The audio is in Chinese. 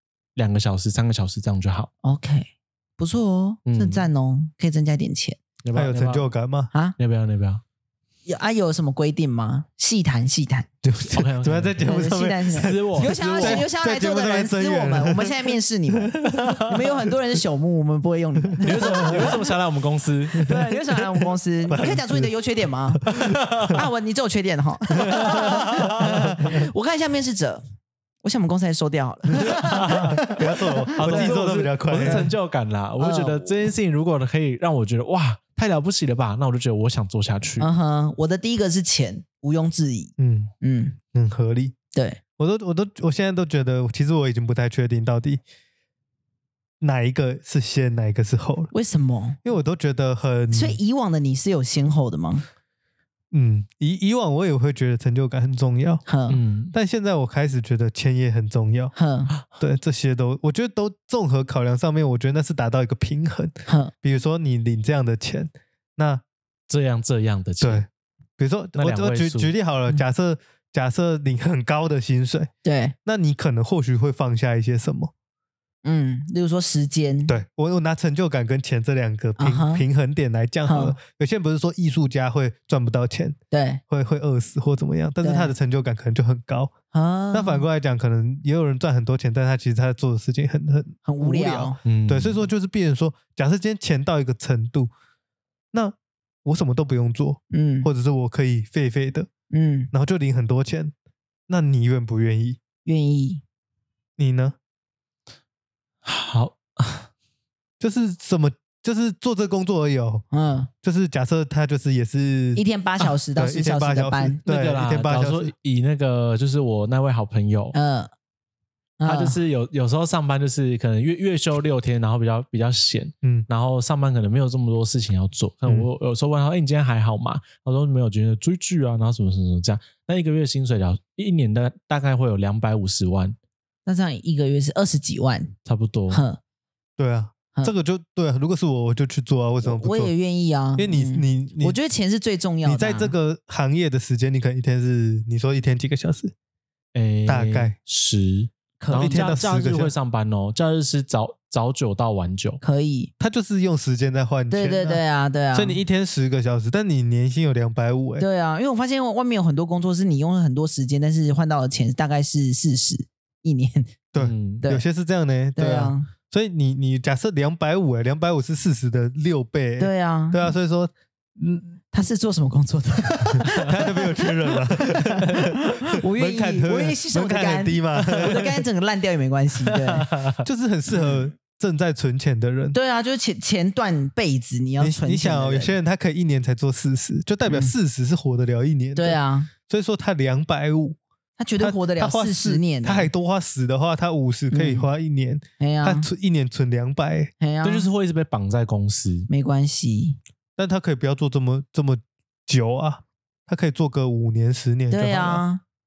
两个小时、三个小时这样就好。 ，OK，不错哦，嗯这很赞哦，可以增加一点钱要不 还要有成就？感吗？啊。要不要？要不要？有啊，有什么规定吗？细谈细 谈， OK，OK，OK 怎么样在节 目上细面谈细谈。撕我有想私要我有想要来做的人在私节目上我面增援们， 我们现在面试你们， 你们有很多人是朽木，我们不会用你们。你为什 么你为什么想来我们公司？对，你就想来我们公司，你可以讲出你的优缺点 吗？啊，我你这有缺点哈。我看一下面试者，我想我们公司还是收掉好嗯了。不要做了，我好我自己对做的比较快。嗯我是成就感啦。我就觉得这件事情如果可以让我觉得哇太了不起了吧，那我就觉得我想做下去。嗯哼，我的第一个是钱，毋庸置疑。嗯，嗯，很合理。对，我都我都我现在都觉得，其实我已经不太确定到底哪一个是先，哪一个是后了，为什么？因为我都觉得很所以以往的你是有先后的吗？嗯，以以往我也会觉得成就感很重要，哼嗯，但现在我开始觉得钱也很 重要。哼对，这些都我觉得都综合考量上面，我觉得那是达到一个平衡。哼，比如说你领这样的钱，那这样这样的钱对，比如说那我两我位举数举例好了，嗯假设假设领很高的薪水，对，那你可能或许会放下一些什么。嗯，例如说时间，对我，我拿成就感跟钱这两个平、啊哈平衡点来讲好了嗯。有些人不是说艺术家会赚不到钱，对会会饿死或怎么样，但是对他的成就感可能就很高。啊，那反过来讲，可能也有人赚很多钱，但他其实他做的事情很很很无聊。聊，嗯对，所以说就是变成说，假设今天钱到一个程度，那我什么都不用做，嗯或者是我可以废废的，嗯，然后就领很多钱，那你愿不愿意？愿意，你呢？好，就是什么？就是做这工作而已哦。嗯，就是假设他就是也是一天八小时到啊对十一天小八时小的时班，那对个啦，一天八假如小说时以那个就是我那位好朋友，嗯，他就是有有时候上班就是可能月月休六天，然后比较比较闲，嗯，然后上班可能没有这么多事情要做。可能我有时候问他，哎、你今天还好吗？他说没有，觉得追剧啊，然后什么什么什么这样。那一个月薪水了，一年大概大概会有两百五十万，那这样一个月是二十几万，差不多。哼，对啊嗯，这个就对啊。如果是我，我就去做啊。为什么不我做？也愿意啊，因为你嗯你你，我觉得钱是最重要的啊你在这个行业的时间，你可能一天是你说一天几个小时？诶大概哎十，可然后一天假到假10个日小会时上班哦，假日是早早九到晚九，可以，他就是用时间在换钱、对对对。啊，对啊，所以你一天十个小时，但你年薪有两百五，哎，对啊，因为我发现外面有很多工作是你用了很多时间，但是换到的钱大概是四十一年，对嗯对有些是这样呢。对啊，啊，所以你你假设两百五，哎，两百五是四十的六倍，哎对啊，对啊，所以说，嗯，他是做什么工作的？，他那边有缺人了 我愿意门槛很我愿意牺牲我门的槛肝很 低嘛，我的肝整个烂掉也没关系， 对。就是很适合正在存钱的人。嗯对啊，就是前前段辈子你要存你你钱想的哦，有人些人他可以一年才做四十，就代表嗯四十是活得了一年。对，啊，所以说他两百五，他绝对他活得了他花四十年呢，他还多花十的话，他五十可以嗯花一年，哎呀他，存一年存两百，哎呀，这就是会一直被绑在公司。没关系，但他可以不要做这么这么久啊，他可以做个五年十年就好对了。啊，